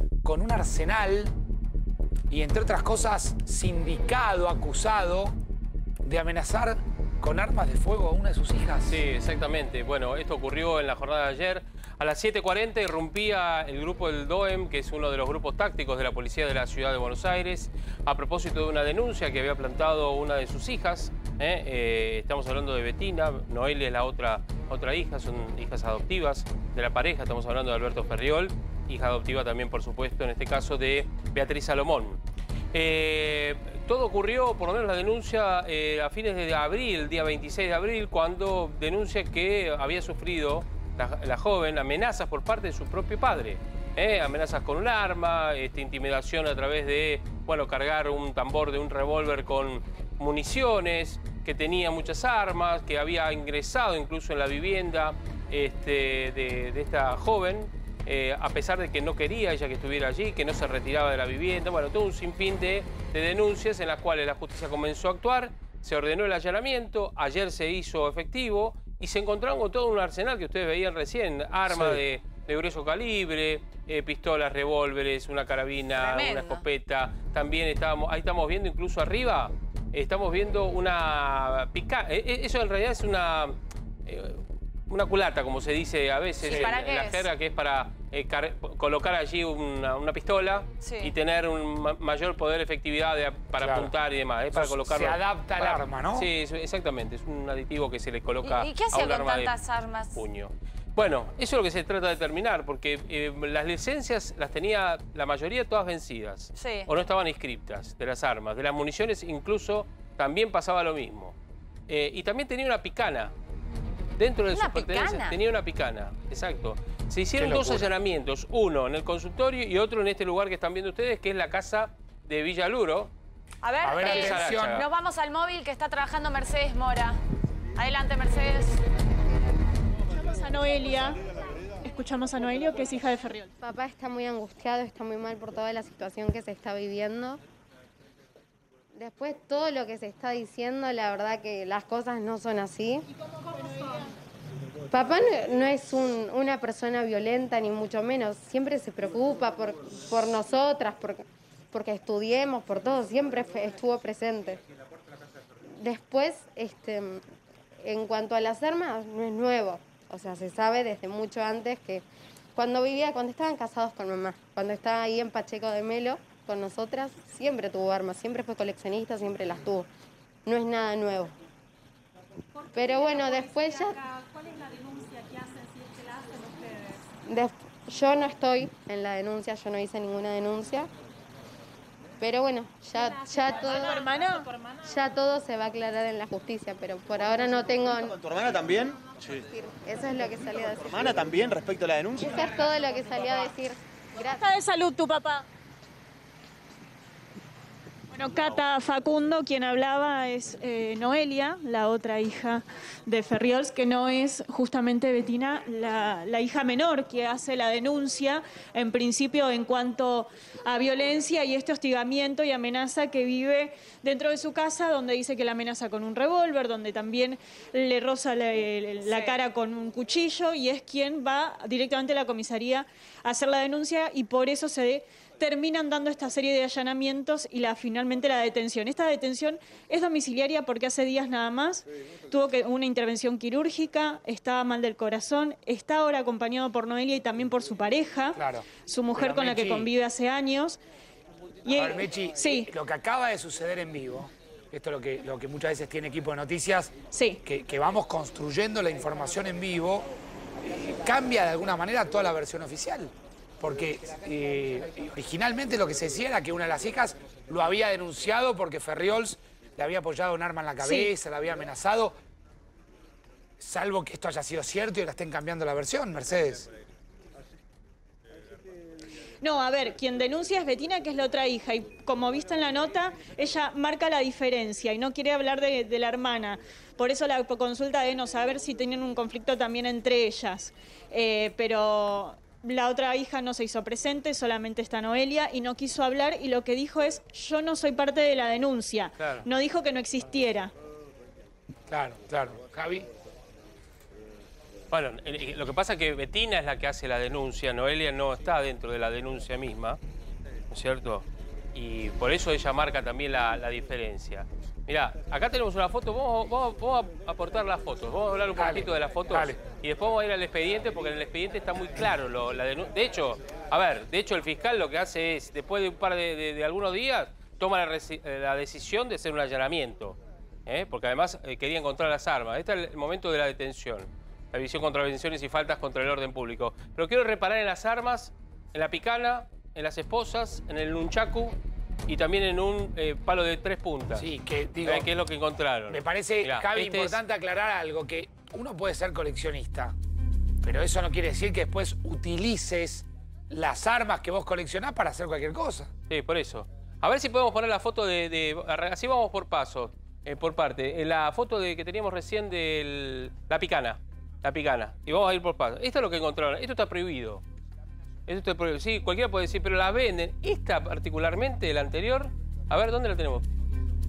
con un arsenal y, entre otras cosas, sindicado, acusado de amenazar con armas de fuego a una de sus hijas. Sí, exactamente. Bueno, esto ocurrió en la jornada de ayer. A las 7.40 irrumpía el grupo del DOEM, que es uno de los grupos tácticos de la policía de la ciudad de Buenos Aires, a propósito de una denuncia que había plantado una de sus hijas. ¿eh? Eh, estamos hablando de Betina, Noelia es la otra, otra hija, son hijas adoptivas de la pareja, estamos hablando de Alberto Ferriol, hija adoptiva también, por supuesto, en este caso de Beatriz Salomón. Eh, todo ocurrió, por lo menos la denuncia, a fines de abril, día 26 de abril, cuando denuncia que había sufrido la, joven amenazas por parte de su propio padre. ¿eh? Amenazas con un arma, este, intimidación a través de, bueno, cargar un tambor de un revólver con municiones, que tenía muchas armas, que había ingresado incluso en la vivienda este, de, esta joven, eh, a pesar de que no quería ella que estuviera allí, que no se retiraba de la vivienda. Bueno, todo un sinfín de, de denuncias en las cuales la justicia comenzó a actuar, se ordenó el allanamiento, ayer se hizo efectivo y se encontraron con todo un arsenal que ustedes veían recién, armas de, grueso calibre, eh, pistolas, revólveres, una carabina, una escopeta. También estábamos, ahí estamos viendo incluso arriba, estamos viendo una pica... Eh, eh, eso en realidad es una una culata, como se dice a veces en, la jerga, que es para eh, colocar allí una, pistola y tener un mayor poder de efectividad para apuntar y demás. para colocarlo, se adapta al arma, ¿no? Sí, exactamente. Es un aditivo que se le coloca ¿Y, qué hacía con tantas armas? Puño. Bueno, eso es lo que se trata de determinar, porque eh, las licencias las tenía la mayoría todas vencidas. O no estaban inscriptas de las armas. De las municiones incluso también pasaba lo mismo. Eh, y también tenía una picana, Dentro de sus pertenencias tenía una picana, exacto. Se hicieron dos allanamientos, uno en el consultorio y otro en este lugar que están viendo ustedes, que es la casa de Villaluro. A ver, A ver eh, nos vamos al móvil que está trabajando Mercedes Mora. Adelante, Mercedes. Escuchamos a Noelia. Escuchamos a Noelia, que es hija de Ferriol. Papá está muy angustiado, está muy mal por toda la situación que se está viviendo. Después todo lo que se está diciendo, la verdad que las cosas no son así. Papá no, es una persona violenta, ni mucho menos. Siempre se preocupa por, por nosotras, por, porque estudiemos, por todo. Siempre estuvo presente. Después, este, en cuanto a las armas, no es nuevo. O sea, se sabe desde mucho antes que cuando vivía, cuando estaban casados con mamá, cuando estaba ahí en Pacheco de Melo, con nosotras, siempre tuvo armas, siempre fue coleccionista, siempre las tuvo. No es nada nuevo. Pero bueno, después ya... ¿Cuál es la denuncia que hacen si es que la hacen ustedes? Yo no estoy en la denuncia, yo no hice ninguna denuncia. Pero bueno, ya, ya todo. Ya todo se va a aclarar en la justicia, pero por ahora no tengo. ¿Con tu hermana también? Sí. Eso es lo que salió a decir. ¿Tu hermana también respecto a la denuncia? Eso es todo lo que salió a decir. Gracias. de salud tu papá? Bueno, Cata Facundo, quien hablaba es eh, Noelia, la otra hija de Ferriols, que no es justamente Betina, la, hija menor que hace la denuncia, en principio en cuanto a violencia y este hostigamiento y amenaza que vive dentro de su casa, donde dice que la amenaza con un revólver, donde también le roza la, cara con un cuchillo y es quien va directamente a la comisaría a hacer la denuncia y por eso se terminan dando esta serie de allanamientos y la, finalmente la detención. Esta detención es domiciliaria porque hace días nada más tuvo que, una intervención quirúrgica, estaba mal del corazón, está ahora acompañado por Noelia y también por su pareja, su mujer con la que convive hace años. Y, a ver, Mechi, sí. lo que acaba de suceder en vivo, esto es lo que, lo que muchas veces tiene equipo de noticias, sí. que, vamos construyendo la información en vivo, eh, cambia de alguna manera toda la versión oficial porque eh, originalmente lo que se decía era que una de las hijas lo había denunciado porque Ferriols le había apoyado un arma en la cabeza, la había amenazado. Salvo que esto haya sido cierto y ahora estén cambiando la versión, Mercedes. No, a ver, quien denuncia es Betina, que es la otra hija, y como viste en la nota, ella marca la diferencia y no quiere hablar de, la hermana. Por eso la consulta de no saber si tenían un conflicto también entre ellas. Eh, pero la otra hija no se hizo presente, solamente está Noelia y no quiso hablar y lo que dijo es, yo no soy parte de la denuncia. No dijo que no existiera. Claro, claro. Javi. Bueno, lo que pasa es que Betina es la que hace la denuncia, Noelia no está dentro de la denuncia misma, ¿no es cierto? Y por eso ella marca también la, diferencia. Mira, acá tenemos una foto, vamos, a aportar las fotos, vamos a hablar un poquito de las fotos y después vamos a ir al expediente porque en el expediente está muy claro la denuncia. De hecho, a ver, de hecho el fiscal lo que hace es, después de un par de, algunos días, toma la, decisión de hacer un allanamiento, ¿eh? porque además eh, quería encontrar las armas. Este es el momento de la detención la división contravenciones y faltas contra el orden público. Pero quiero reparar en las armas, en la picana, en las esposas, en el nunchaku y también en un eh, palo de tres puntas. Sí, que digo... ¿Qué es lo que encontraron? Me parece, Javi, este importante aclarar algo, que uno puede ser coleccionista, pero eso no quiere decir que después utilices las armas que vos coleccionás para hacer cualquier cosa. Sí, por eso. A ver si podemos poner la foto de... así vamos por paso, eh, por parte. La foto de, que teníamos recién de la picana la picana. Y vamos a ir por paso. Esto es lo que encontraron. Esto está prohibido. Esto prohibido. Sí, cualquiera puede decir, pero la venden. Esta particularmente, la anterior. A ver, ¿dónde la tenemos?